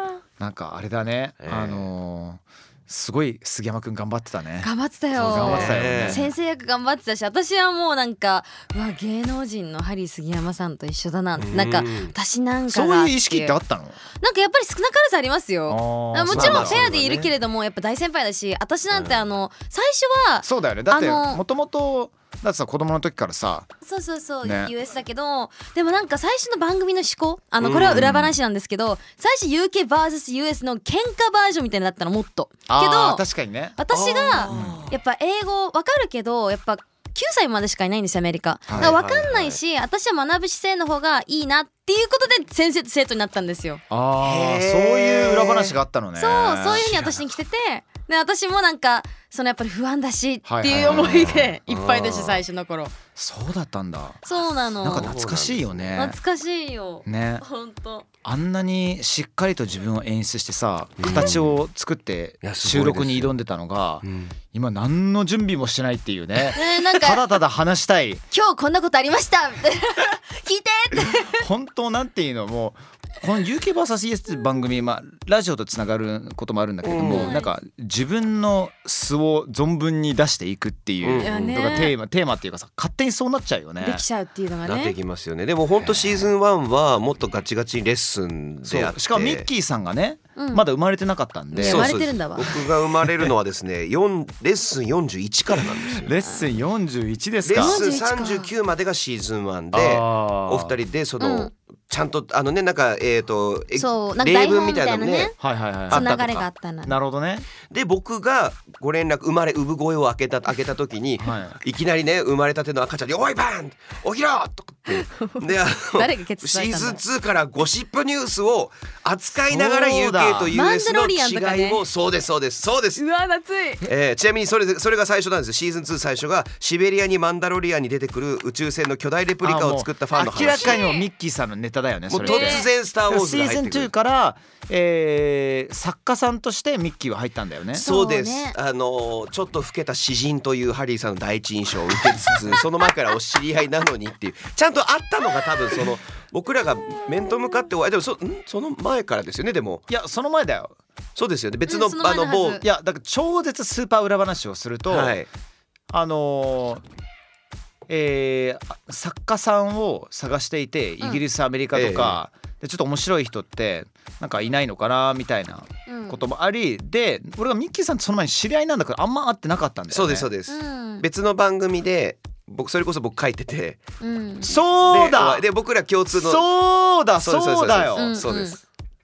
なんかあれだね、ええあのーすごい杉山くん頑張ってた ね頑張ってたよ。そう頑張ってたよねええ先生役頑張ってたし、私はもうなんか、うわ、芸能人のハリー杉山さんと一緒だな。なんかうん、私なんかそがういう意識ってあなんったのかやっぱり少なからずありますよ。あーあもちろまあまんあフェアでいるけれども、やっぱ大先輩だし、私なんてあの、最初は、そうだよねだってあのーもともとだってさ子供の時からさそうそうそう、ね US だけどでもなんか最初の番組の思考あのこれは裏話なんですけど、最初 UKVSUS の喧嘩バージョンみたいなのだったのもっとけあーど確かにね私がやっぱ英語わかるけどやっぱ9歳までしかいないんですよアメリカだはいからわかんないし、私は学ぶ姿勢の方がいいなっていうことで先生と生徒になったんですよ、あーへーそういう裏話があったのねそうそういうふうに私に来ててで私もなんかそのやっぱり不安だしはいっていう思いはいはいでいっぱいだし最初の頃そうだったんだそうなのなんか懐かしいよね懐かしいよね本当あんなにしっかりと自分を演出してさ形を作っていやすご収いですよ録に挑んでたのがん今何の準備もしてないっていうねねなんたかだただ話したい今日こんなことありました みたいな聞いてって本当なんていうのもうこの UKVSES って番組、まあ、ラジオとつながることもあるんだけれども、うんなんか自分の素を存分に出していくっていういやのねがテーマテーマっていうかさ勝手にそうなっちゃうよねで。きちゃうっていうのがなってねきますよねでも本当シーズン1はもっとガチガチにレッスンそでやっうてしかもミッキーさんがね、うんまだ生まれてなかったんでねそう生まれてるんだわそうです僕が生まれるのはですね 四レッスン41からなんですよレッスン41ですレかッスン41 39までがシーズン1であーお二人でその、うんちゃんとあのねなんかえっ、とえそうなんか台本みたいなのねはいはいはいあそっの流たとかれがあったななるほどねで僕がご連絡生まれ産声を開けた開けた時に、、はいきなりね生まれたての赤ちゃんに「おいバン起きろ!」とか ってであの誰がケツシ叩いーたんズだン2からゴシップニュースを扱いながらそうだ UK とマンダ US ロリアンとかのね違いをそうですそうですそうですうわ懐いえーちなみにそれでそれが最初なんですよシーズン2最初がシベリアにマンダロリアンに出てくる宇宙船の巨大レプリカを作ったファンのあもう話明らかにもミッキーさんのネタだよねもうそれって突然「スター・ウォーズ」シがー入ズっンてく2る。から、えー、作家さんとしてミッキーは入ったんだよねそうです、そうねあのーちょっと老けた詩人というハリーさんの第一印象を受けつ つその前からお知り合いなのにっていうちゃんとあったのが多分その僕らが面と向かってお会いでもそんその前からですよねでもいやその前だよそうですよね別の,、うんその前あののはず某いやだから超絶スーパー裏話をすると、はいあのーえー作家さんを探していてイギリス、アメリカとか、でちょっと面白い人ってなんかいないのかなみたいなうんこともあり、で俺がミッキーさんとその前に知り合いなんだからあんま会ってなかったんだよねそうですそうです、うん別の番組で僕それこそ僕書いててうんそうだでで僕ら共通のそうだですそうだよ、そうんうですそうです